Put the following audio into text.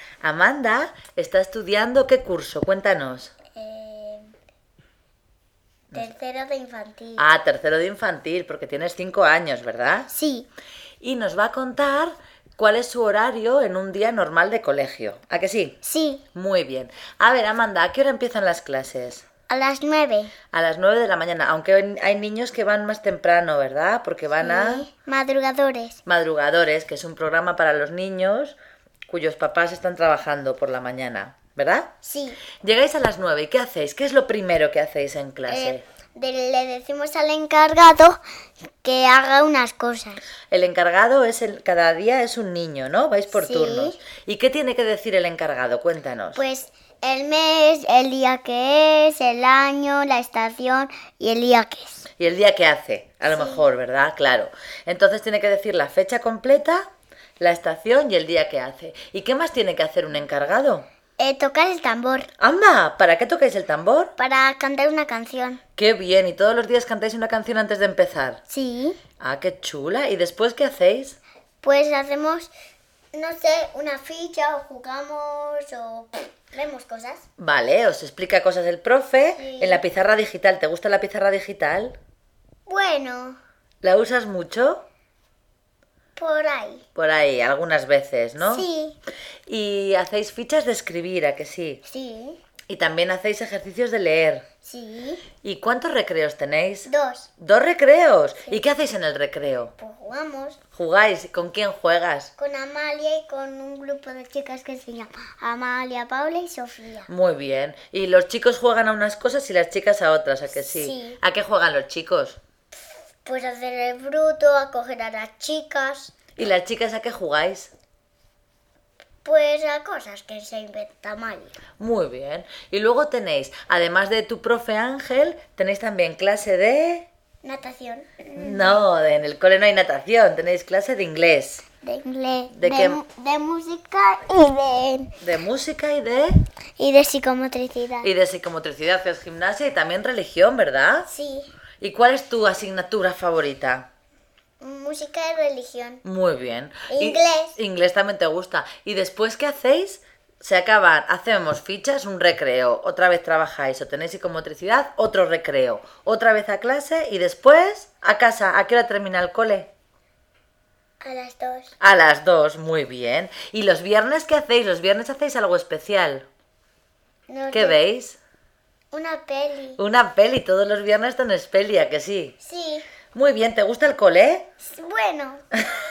Amanda está estudiando qué curso, cuéntanos. Eh, tercero de infantil. Ah, tercero de infantil, porque tienes cinco años, ¿verdad? Sí. Y nos va a contar cuál es su horario en un día normal de colegio. ¿A que sí? Sí. Muy bien. A ver, Amanda, ¿a qué hora empiezan las clases? A las nueve. A las 9 de la mañana, aunque hay- hay niños que van más temprano, ¿verdad? Porque van a Madrugadores. Madrugadores, que es un programa para los niños cuyos papás están trabajando por la mañana, ¿verdad? Sí. Llegáis a las 9 y ¿qué hacéis? ¿Qué es lo primero que hacéis en clase? Eh, de- le decimos al encargado que haga unas cosas. El encargado es el cada día es un niño, ¿no? Vais por Sí. turnos. ¿Y qué tiene que decir el encargado? Cuéntanos. Pues el mes, el día que es, el año, la estación y el día que es. Y el día que hace, a lo mejor, ¿verdad? Claro. Entonces tiene que decir la fecha completa, la estación y el día que hace. ¿Y qué más tiene que hacer un encargado? Eh, tocar el tambor Anda, ¿para qué tocáis el tambor? para cantar una canción. Qué bien, y todos los días cantáis una canción antes de empezar. Sí. Ah, qué chula. ¿Y después qué hacéis? Pues hacemos, no sé, una ficha o jugamos o vemos cosas. Vale, os explica cosas el profe Sí. en la pizarra digital. ¿Te gusta la pizarra digital? Bueno, ¿La usas mucho? por ahí. Por ahí, algunas veces, ¿no? Sí. Y hacéis fichas de escribir, ¿a que sí? Sí. Y también hacéis ejercicios de leer. Sí. ¿Y cuántos recreos tenéis? Dos. Dos recreos. ¿Y qué hacéis en el recreo? Pues jugamos ¿Jugáis? ¿Con quién juegas? con Amalia y con un grupo de chicas que se llama Amalia, Paula y Sofía. Muy bien. Y los chicos juegan a unas cosas y las chicas a otras, ¿a que sí? Sí. ¿A qué juegan los chicos? Pues hacer el bruto, acoger a las chicas, ¿Y las chicas a qué jugáis? pues a cosas que se inventa Amalia. Muy bien. Y luego tenéis, además de tu profe Ángel, tenéis también clase de... Natación. No, de- en el cole no hay natación, tenéis clase de inglés, De inglés. ¿De qué? mu- de música y de, de música y de... y de psicomotricidad. Y de psicomotricidad, que es gimnasia y también religión, ¿verdad? Sí. ¿Y cuál es tu asignatura favorita? Música y religión. Muy bien. Y- Inglés. inglés también te gusta. ¿Y después qué hacéis? Se acaban, hacemos fichas, un recreo, otra vez trabajáis o tenéis psicomotricidad, otro recreo, otra vez a clase y después a casa. ¿A qué hora termina el cole? A las dos. A las dos, muy bien. ¿Y los viernes qué hacéis? Los viernes hacéis algo especial. Nos ¿Qué ve- veis? Una peli. Una peli, todos los viernes tenéis peli, ¿a que sí? Sí. Muy bien, ¿te gusta el cole? S- Bueno.